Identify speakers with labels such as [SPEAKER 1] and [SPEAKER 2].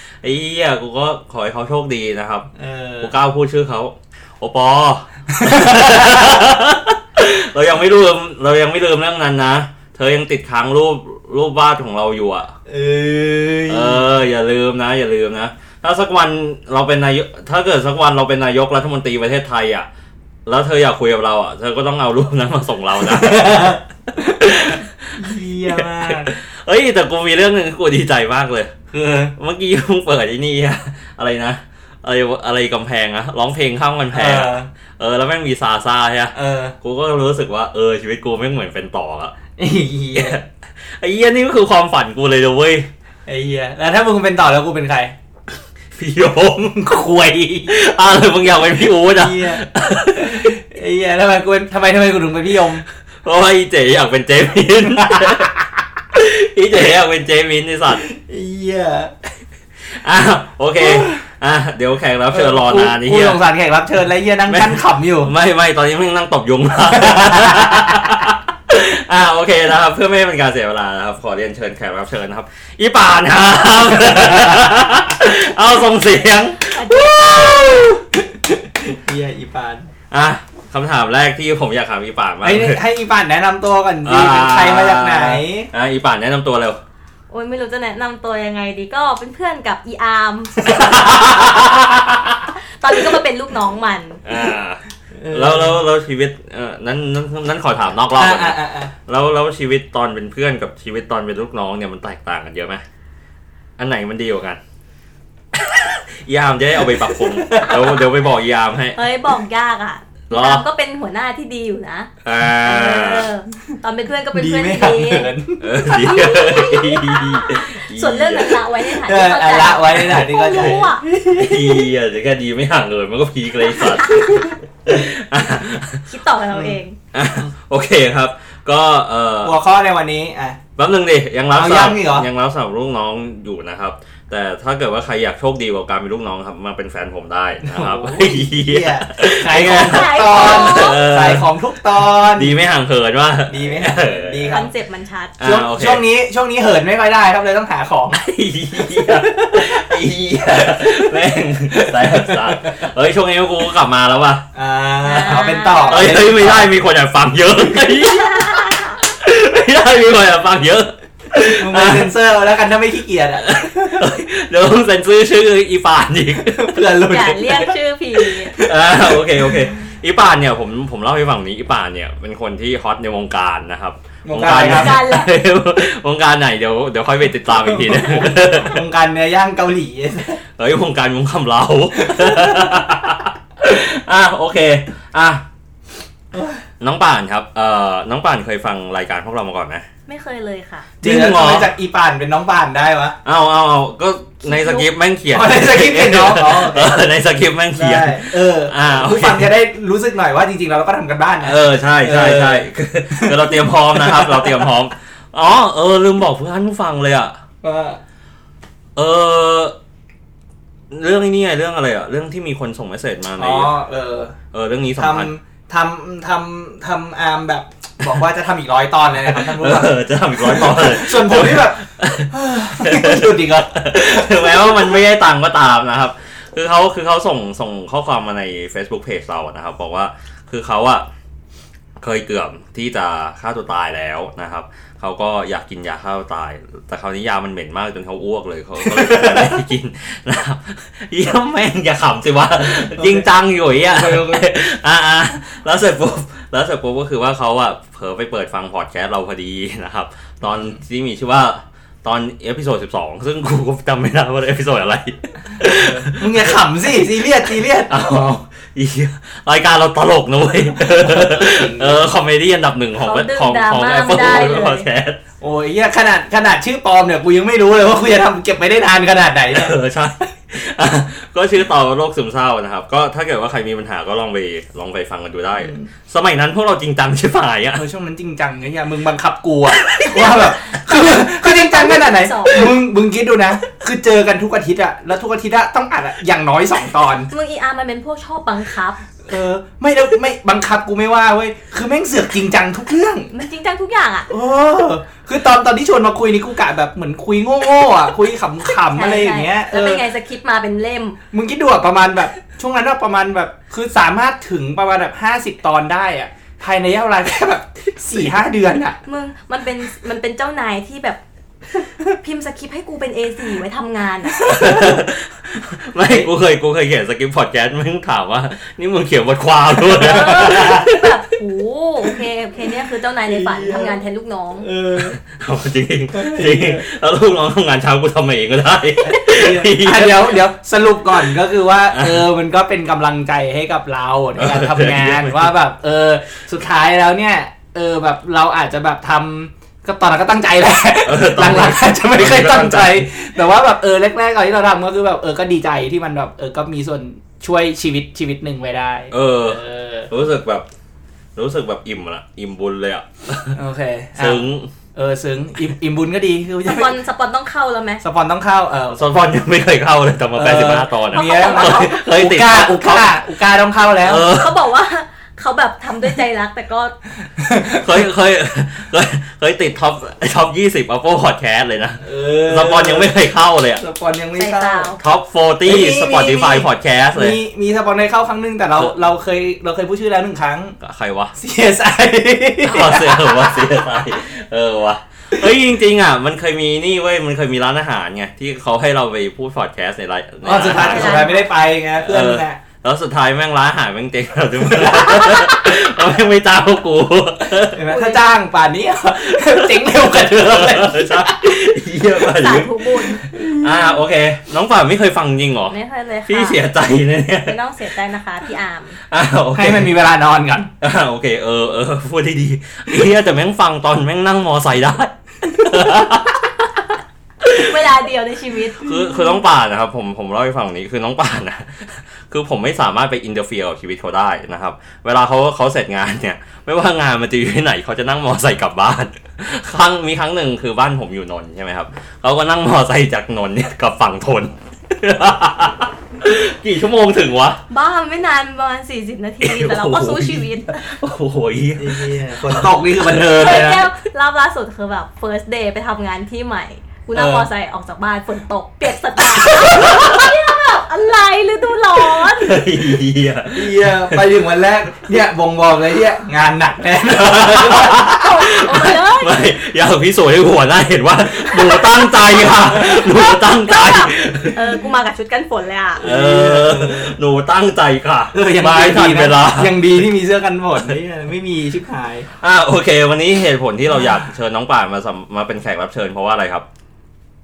[SPEAKER 1] ไอ้เฮียกูก็ขอให้เขาโชคดีนะครับ
[SPEAKER 2] เออ
[SPEAKER 1] กูกล้าพูดชื่อเขาโอปอ เรายังไม่ลืมเรายังไม่ลืมเรื่องนั้นนะเธอยังติดค้างรูปรูปวาดของเราอยู่อ่ะ
[SPEAKER 2] เอย
[SPEAKER 1] เออ อย่าลืมนะ อย่าลืมนะ ถ้าสักวันเราเป็นนายกถ้าเกิดสักวันเราเป็นนายกรัฐมนตรีประเทศไทยอ่ะ แล้วเธออยากคุยกับเราอ่ะ เธอก็ต้องเอารูปนั้นมาส่งเรานะ
[SPEAKER 2] เยี่ยมาก
[SPEAKER 1] เอ้ย แต่กูมีเรื่องหนึ่งที่กูดีใจมากเลย
[SPEAKER 2] คือ
[SPEAKER 1] เมื่อกี้มึงเปิดไอ้นี่อะอะไรนะ อะไรวะอะไรกำแพงอะร้องเพลงข้ามกำแพ
[SPEAKER 2] เองอ
[SPEAKER 1] อะเออ แล้วแม่งมีซาซาใช่ไหม
[SPEAKER 2] เออ
[SPEAKER 1] กูก็รู้สึกว่า เออ ชีวิตกูแม่งเหมือนเป็นต่ออะ
[SPEAKER 2] ไอ้เหี้ย
[SPEAKER 1] ไอ้เหี้ยนี่ก็คือความฝันกูเลยนะเว้ย
[SPEAKER 2] ไอ้เหี้ยแล้วถ้ามึงเป็นต่อแล้วกูเป็นใคร
[SPEAKER 1] พี่โยมคุยอ่ะเลยมึงอยากเป็นพี่อู๊ดอะ
[SPEAKER 2] เหี้ยไอ้เหี้ยทำไมกูเป็นทำไมทำไมกูถึงเป็นพี่ยม
[SPEAKER 1] เพราะว่าอีเจอยากเป็นเจมิน อีเจอยากเป็นเจมินไอสัตว์
[SPEAKER 2] ไอ้เหี้ย
[SPEAKER 1] อ่ะโอเค อ่ะเดี๋ยวแขกรับเชิญรอนานไอ้
[SPEAKER 2] กู
[SPEAKER 1] เหี้ย
[SPEAKER 2] สงสารแขกรับเชิญแล้วไอ้เหี้ยนั่ง
[SPEAKER 1] แม่
[SPEAKER 2] กั้นขำอยู่
[SPEAKER 1] ไม่ไม่ตอนนี้มึงนั่งตบยุง มา อ่ะโอเคนะครับ เพื่อไม่ให้เป็นการเสียเวลานะครับ ขอเรียนเชิญแขกรับเชิญนะครับ อีป่านครับ เอาส่งเสียง
[SPEAKER 2] เหี้ยอีปาน
[SPEAKER 1] อ่ะคำถามแรกที่ผมอยากถามอีป่านมาก
[SPEAKER 2] ให้
[SPEAKER 1] เลย
[SPEAKER 2] ให้อีปานแนะนำตัวก่อนสิเป็นใครมาจากไหน
[SPEAKER 1] อ่ะอีป่านแนะนำตัวเร็ว
[SPEAKER 3] โอ้ยไม่รู้จะแนะนำตัวยังไงดีก็เป็นเพื่อนกับอีอาร์ม ตอนนี้ก็มาเป็นลูกน้องมัน
[SPEAKER 1] อ่าแล้วแล้วแล้วชีวิตเออนั้นนั้นนั้นขอถามนอกรอบก่อนนะ
[SPEAKER 2] อ่ะอ่ะอ่ะ
[SPEAKER 1] แล้วแล้วชีวิตตอนเป็นเพื่อนกับชีวิตตอนเป็นลูกน้องเนี่ยมันแตกต่างกันเยอะไหมอันไหนมันดีกว่ากัน ยามจะได้เอาไปปรับปรุงเดี๋ยวเดี๋ยวไปบอกยามให้
[SPEAKER 3] เฮ้ยบอกยากอ่ะ
[SPEAKER 1] หรอ
[SPEAKER 3] อาร์มก็เป็นหัวหน้าที่ดีอยู่นะ
[SPEAKER 1] อ่า
[SPEAKER 3] เออ ตอนเป็นเพื่อนก็เป็น
[SPEAKER 2] ดี
[SPEAKER 3] เพื่อนที่
[SPEAKER 2] ไหมครับ
[SPEAKER 3] ดี
[SPEAKER 2] เขิน
[SPEAKER 1] เออดี
[SPEAKER 3] ส่วนเรื่องนั้นละไว้ในฐาน
[SPEAKER 2] เอ
[SPEAKER 3] ที่
[SPEAKER 2] อ
[SPEAKER 3] เข้า
[SPEAKER 2] เอา
[SPEAKER 3] ใจ
[SPEAKER 2] ละไว้ในหนาที่
[SPEAKER 3] กู
[SPEAKER 2] ก็ใช่
[SPEAKER 3] รู้อ่ะ
[SPEAKER 1] ดีอ่ะแต่แค่ดีไม่ห่างเลยมันก็พีกเลยไอ้สัตว์
[SPEAKER 3] คิดต่อกันเราเอง
[SPEAKER 1] อ่ะโอเคครับ ก็เออ
[SPEAKER 2] หัวข้อในวันนี้อ่ะ
[SPEAKER 1] แป๊บนึงดิยังรับ
[SPEAKER 2] เอา
[SPEAKER 1] สมัค
[SPEAKER 2] ยังอีกเหรอ
[SPEAKER 1] ยังรับสมัครลูกน้องอยู่นะครับ แต่ถ้าเกิดว่าใครอยากโชคดีกว่าการเป็นลูกน้องครับมาเป็นแฟนผมได้นะครับ
[SPEAKER 2] โอ้โห
[SPEAKER 1] เหี้ย
[SPEAKER 2] ขายของทุก
[SPEAKER 3] ขาย
[SPEAKER 2] ต
[SPEAKER 3] ข
[SPEAKER 2] อ
[SPEAKER 3] อน ง
[SPEAKER 1] เออ
[SPEAKER 2] ขายของทุกตอน
[SPEAKER 1] ดีไม่ห่างเหินว่า
[SPEAKER 2] ดีไหมครับดีค
[SPEAKER 3] ครับ อนเซ็ปต์มันชัด
[SPEAKER 1] อ่ะ
[SPEAKER 2] ช่วง
[SPEAKER 1] โอเค
[SPEAKER 2] ช่วงนี้ช่วงนี้เหินไม่ค่อยได้ครับเลยต้องหาของ
[SPEAKER 1] ไอ้เหี้ยแม่งสายหักสายเฮ้ย ช่วงนี้กูก็กลับมาแล้วว่ะ
[SPEAKER 2] อ่าเอาเป็นต่อ
[SPEAKER 1] เฮ้ยเฮ้ยไม่ได้มีคนอยากฟังเยอะไอ้เหี้ยไม่ได้มีคนอยากฟังเยอะ
[SPEAKER 2] มึงไปเซ็นเซอร์เอาแล้วกันถ้าไม่ขี้เกียจอะ
[SPEAKER 1] เดี๋ยวต้องเซ็นชื่อชื่ออีป่านอีก
[SPEAKER 2] เพื่อนรุ่น
[SPEAKER 3] อย่าเรียกชื่อผี
[SPEAKER 1] อ่าโอเคโอเค อีป่านเนี่ยผมผมเล่าให้ฟังนี้อีป่านเนี่ยเป็นคนที่ฮอตในวงการนะครับ
[SPEAKER 2] วงการครับ
[SPEAKER 3] กันแหละ
[SPEAKER 1] วงการไหนเดี๋ยวเดี๋ยวค่อยไปติดตามอีกทีนะ
[SPEAKER 2] วงการเนื้อย่างเกาหลี
[SPEAKER 1] เฮ้ยวงการวงคำเราอ่ะโอเคอ่ะน้องป่านครับเอ่อน้องป่านเคยฟังรายการพวกเรามาก่อนไหม
[SPEAKER 3] ไม่เคยเลยค่ะ
[SPEAKER 1] จริงเหรอ
[SPEAKER 2] ดี๋ยวทำไมจากอีป่านเป็นน้องป่านได้วะ
[SPEAKER 1] เอาเอาเอาก็ในสคริปต์แม่งเขียน
[SPEAKER 2] อ๋อในสคริปต์เขียน น้องอ๋อ
[SPEAKER 1] เออในสคริปต์แม่งเขียน
[SPEAKER 2] ได้เออ
[SPEAKER 1] อ่าโอเค
[SPEAKER 2] ผู้ฟังจะได้รู้สึกหน่อยว่าจริงๆเราก็ทำกันบ้านนะ
[SPEAKER 1] เออใช่ใช่ใช่คือ คือเราเตรียมพร้อมนะครับ เราเตรียมพร้อมอ๋อเออลืมบอกเพื่อนผู้ฟังเลยอ่ะ
[SPEAKER 2] ว่า
[SPEAKER 1] เออเรื่องไอ้นี่ไงเรื่องอะไรอ่ะเรื่องที่มีคนส่งเมสเซจมาใน
[SPEAKER 2] อ๋อเออ
[SPEAKER 1] เออเรื่องนี้
[SPEAKER 2] ท
[SPEAKER 1] สำคัญ
[SPEAKER 2] ำทำทำทำอาร์มแบบ บอกว่าจะทำอีกร้อยตอนเลยนะครับท่าน
[SPEAKER 1] เอ
[SPEAKER 2] ผู้ฟัง
[SPEAKER 1] อ จะทำอีกร้อยตอนเลย
[SPEAKER 2] ส่วนผมที่แบบเฮ้ยหยุดอีกแล้ว
[SPEAKER 1] ถึงแม้ว่ามันไม่ได้ตังค์ก็ตามนะครับ คือเขาคือเขาส่งส่งข้อความมาใน Facebook Page เราอะนะครับ บอกว่าคือเขาอ่ะเคยเกือบที่จะฆ่าตัวตายแล้วนะครับเขาก็อยากกินยาฆ่าตัวตาย แต่คราวนี้ยามันเหม็นมากจนเขาอ้วกเลยเขาก็เลยไม่ได้กินนะครับ เยี่ยมแม่งอย่าขำสิวะ ยิงจังอยู่ไอ่ะ อ่าแล้วเสร็จปุ๊บแล้วเสร็จปุ๊บก็คือว่าเขาอะเผลอไปเปิดฟังพอดแคสต์เราพอดีนะครับ ตอนที่มีชื่อว่าตอนเอพิโซดสิบสองซึ่งกูก็จำไม่ได้ว่าเอพิโซดอะไร
[SPEAKER 2] มึงอย่าขำสิซีเรียสซีเรียส
[SPEAKER 1] เอาอีเหี้ยรายการเราตลกนะเว้ย เออ คอมเมดี้อันดับหนึ่งของ
[SPEAKER 3] เขาดึง
[SPEAKER 1] ของ
[SPEAKER 3] ดรา
[SPEAKER 1] ของ
[SPEAKER 3] ม่า
[SPEAKER 1] แอป
[SPEAKER 3] ไม่
[SPEAKER 1] เปิล
[SPEAKER 3] ได้เลย
[SPEAKER 1] พอดแคสต์
[SPEAKER 2] โอ้ยเหี้ยขนาดขนาดชื่อปลอมเนี่ยกูยังไม่รู้เลยว่ากูจะทำเก็บไปได้นานขนาดไหนเนี่ย
[SPEAKER 1] เออ ใช่ อ่ะก็ชื่อต่อโรคซึมเศร้านะครับ ก็ถ้าเกิดว่าใครมีปัญหาก็ลองไปลองไปฟังกันดูได้ สมัยนั้นพวกเราจริงจังใช่ฝ่ายอ่ะ
[SPEAKER 2] เออช่วงนั้นจริงจังเนี่ยเหี้ยมึงบังคับกูอะว่าแบบคือคือจริงจังขนาดไหน
[SPEAKER 3] สอง
[SPEAKER 2] มึงมึงคิดดูนะ คือเจอกันทุกอาทิตย์อะแล้วทุกอาทิตย์อะต้องอัดอะอย่างน้อยสองตอน
[SPEAKER 3] มึงอีอาร์มันเป็นพวกชอบบังคับ
[SPEAKER 2] เออไม่แล้วไม่บังคับกูไม่ว่าเว้ยคือแม่งเสือกจริงจังทุกเรื่อง
[SPEAKER 3] มันจริงจังทุกอย่างอ่ะ
[SPEAKER 2] เออคือตอนตอนที่ชวนมาคุยนี่กูกะแบบเหมือนคุยโง่ๆอ่ะ คุยขำๆอะไรอย่างเงี้ยเอ
[SPEAKER 3] แล้วเป็น
[SPEAKER 2] อ
[SPEAKER 3] ไงสคริปต์มาเป็นเล่ม
[SPEAKER 2] มึงคิดดูอะประมาณแบบ ช่วงนั้นว่าประมาณแบบคือสามารถถึงประมาณแบบห้าสิบ50 ตอนได้อ่ะ ภายในระยะเวลาแค่แบบสี่ห้าเดือนอ่ะ
[SPEAKER 3] มึงมันเป็นมันเป็นเจ้านายที่แบบ พิมพ์สคริปต์ให้กูเป็น A4 ไว้ทำงาน อะ
[SPEAKER 1] ไม่ กูเคย กูเคยเขียนสคริปต์พอดแคสต์มึงถามว่า นี่มึงเขียนบทความด้วยนะ
[SPEAKER 3] แบบโอ้โอเคโอเคเนี่ยคือเจ้านายในฝันทำงานแทนลูกน้อง
[SPEAKER 2] เออ
[SPEAKER 1] เอาจริงจริงแล้วลูกน้องทำงานเช้ากูทำเองก็ได้
[SPEAKER 2] อ่ะเดี๋ยวเดี๋ยวสรุปก่อนก็คือว่าเออมันก็เป็นกำลังใจให้กับเราในการทำ งานว่าแบบเออสุดท้ายแล้วเนี่ยเออแบบเราอาจจะแบบทำก็ตอนนั้นก็ตั้งใจแหละ
[SPEAKER 1] เออตอน
[SPEAKER 2] ห
[SPEAKER 1] นั้
[SPEAKER 2] ลั
[SPEAKER 1] น
[SPEAKER 2] งๆอาจจะไม่ค่อยตั้งใจ แต่ว่าแบบเออแรกๆตอนที่เราทำก็คือแบบเออก็ดีใจที่มันแบบเออก็มีส่วนช่วยชีวิตชีวิตหนึ่งไว้ได้
[SPEAKER 1] เออ
[SPEAKER 2] เออ
[SPEAKER 1] รู้สึกแบบ รู้สึกแบบอิ่มละอิ่มบุญเลยอ่ะ
[SPEAKER 2] โอเคอ่ะ
[SPEAKER 1] ซึ้ง
[SPEAKER 2] เออซึ้งอิ่มอิ่มบุญก็ดีคือ
[SPEAKER 3] ส
[SPEAKER 2] จะ
[SPEAKER 3] ปอนสปอนต้องเข้าแล้วไหม
[SPEAKER 2] สปอนต้องเข้าเออ
[SPEAKER 1] สอนฟอนยังไม่เคยเข้าเลยแต่มา
[SPEAKER 2] เออ
[SPEAKER 1] แปดสิบห้าตอนอะ
[SPEAKER 3] มี
[SPEAKER 2] เนี่ย
[SPEAKER 3] เขาบอกว่า
[SPEAKER 1] เคย
[SPEAKER 2] อุ
[SPEAKER 1] ติด
[SPEAKER 2] ก้าอุก้าอุก้าต้องเข้าแล้ว
[SPEAKER 1] เออ
[SPEAKER 3] เขาบอกว่าเขาแบบทำด้วยใจรักแต่ก็
[SPEAKER 1] เคยเคยเคยเคยติดท็อปท็อปยี่สิบ Apple Podcast เลยนะ
[SPEAKER 2] เ
[SPEAKER 1] สปอนยังไม่เคยเข้าเลยอะ
[SPEAKER 2] สปอนยังไม่
[SPEAKER 3] ใจเป
[SPEAKER 2] เข้า
[SPEAKER 3] ล่า
[SPEAKER 1] ท็อป
[SPEAKER 2] มีมี
[SPEAKER 1] 40 Spotify
[SPEAKER 2] มี
[SPEAKER 1] Podcast เลย
[SPEAKER 2] มีมีสปอนได้เข้าครั้งหนึงแต่เรา
[SPEAKER 1] เออ
[SPEAKER 2] เราเคยเราเคยพูดชื่อแล้วหนึ่งครั้ง
[SPEAKER 1] ใครวะ
[SPEAKER 2] CSI
[SPEAKER 1] วาเสียว่าเสียใจเออวะเฮ้ยจริงๆอ่ะมันเคยมีนี่เว้ยมันเคยมีร้านอาหารไงที่เขาให้เราไปพูดพอดแคสต์ในร้านใน
[SPEAKER 2] อ๋
[SPEAKER 1] ร้า
[SPEAKER 2] อ
[SPEAKER 1] น
[SPEAKER 2] สุด
[SPEAKER 1] อาหา
[SPEAKER 2] ท้า
[SPEAKER 1] ย ร
[SPEAKER 3] ใช่
[SPEAKER 2] สุดท้ายไม่ได้ไปไงเพื่อนน่ะ
[SPEAKER 1] แล้วสุดท้ายแม่งร้านอาหารแม่งเจ๊งเราด้วยเราแม่งไม่จ้างพวก กู
[SPEAKER 2] เห็นไหมถ้าจ้างป่านนี้ เจ๊งเร็วกว่าเดิมเลย
[SPEAKER 1] เออใช่เยี่ยมมาก
[SPEAKER 3] สายทุบุญ
[SPEAKER 1] อ่าโอเค น้องป่านไม่เคยฟังจริงเหรอ
[SPEAKER 3] ไม่เคยเลยค่ะ
[SPEAKER 1] พี่เสียใจนะเนี่ย
[SPEAKER 3] ไม่ต้องเสียใจนะคะพี่อาร์ม
[SPEAKER 1] อ่าโอเค
[SPEAKER 2] ให้มันมีเวลานอนก่อน
[SPEAKER 1] อ่าโอเคเออเออพูดได้ดีเฮียแต่แม่งฟังตอนแม่งนั่งมอไซค์ได้
[SPEAKER 3] เวลาเดียวในชีวิต
[SPEAKER 1] คือคือน้องป่านนะครับผมผมเล่าให้ฟังนี้คือน้องป่านนะ คือผมไม่สามารถไปอินเตอร์เฟียกับชีวิตเขาได้นะครับ เวลาเขาเขาเสร็จงานเนี่ย ไม่ว่างานมันจะอยู่ที่ไหนเขาจะนั่งมอไซค์กลับบ้าน ครั้งมีครั้งหนึ่งคือบ้านผมอยู่นนท์ใช่ไหมครับเขาก็นั่งมอไซค์จากนนท์เนี่ยกลับฝั่งทน กี่ชั่วโมงถึงวะ
[SPEAKER 3] บ้าไม่นานประมาณสี่สิบนาที แต่เราก็สู้ชีวิต
[SPEAKER 1] โอ้โหเหี้ย
[SPEAKER 2] ฝนตกนี่คือบันเทิง
[SPEAKER 3] เค
[SPEAKER 2] เลย ยนะ
[SPEAKER 3] แก้วรอบล่าสุดคือแบบ first day ไปทำงานที่ใหม่ กูนั่งมอไซค์ออกจากบ้านฝนตก เปียกสตาร์ แบบอะไรฤดูร้อน
[SPEAKER 1] เหี้ย
[SPEAKER 2] เฮียไปถึงวันแรกเนี่ยบ่งบอกเลยเนี่ยงานหนักแน่
[SPEAKER 3] โอ้ยเลย
[SPEAKER 1] ไม่อยากพิสูจน์ให้หัวหน้าเห็นว่าหนูตั้งใจค่ะหนูตั้งใจ
[SPEAKER 3] เออ กูมากับชุดกันฝนเลยอ่ะ
[SPEAKER 1] เออ หนูตั้งใจค่ะ
[SPEAKER 2] เออยัง
[SPEAKER 1] มา
[SPEAKER 2] ดี
[SPEAKER 1] ให้ทัน
[SPEAKER 2] นะ
[SPEAKER 1] เวลา
[SPEAKER 2] ยังดีที่มีเสื้อกันฝนเนี่ยไม่มีชิบหาย
[SPEAKER 1] อ่ะโอเค วันนี้เหตุผลที่เราอ ยากเชิญน้องป่านมาสัมมาเป็นแขกรับเชิญเพราะว่าอะไรครับ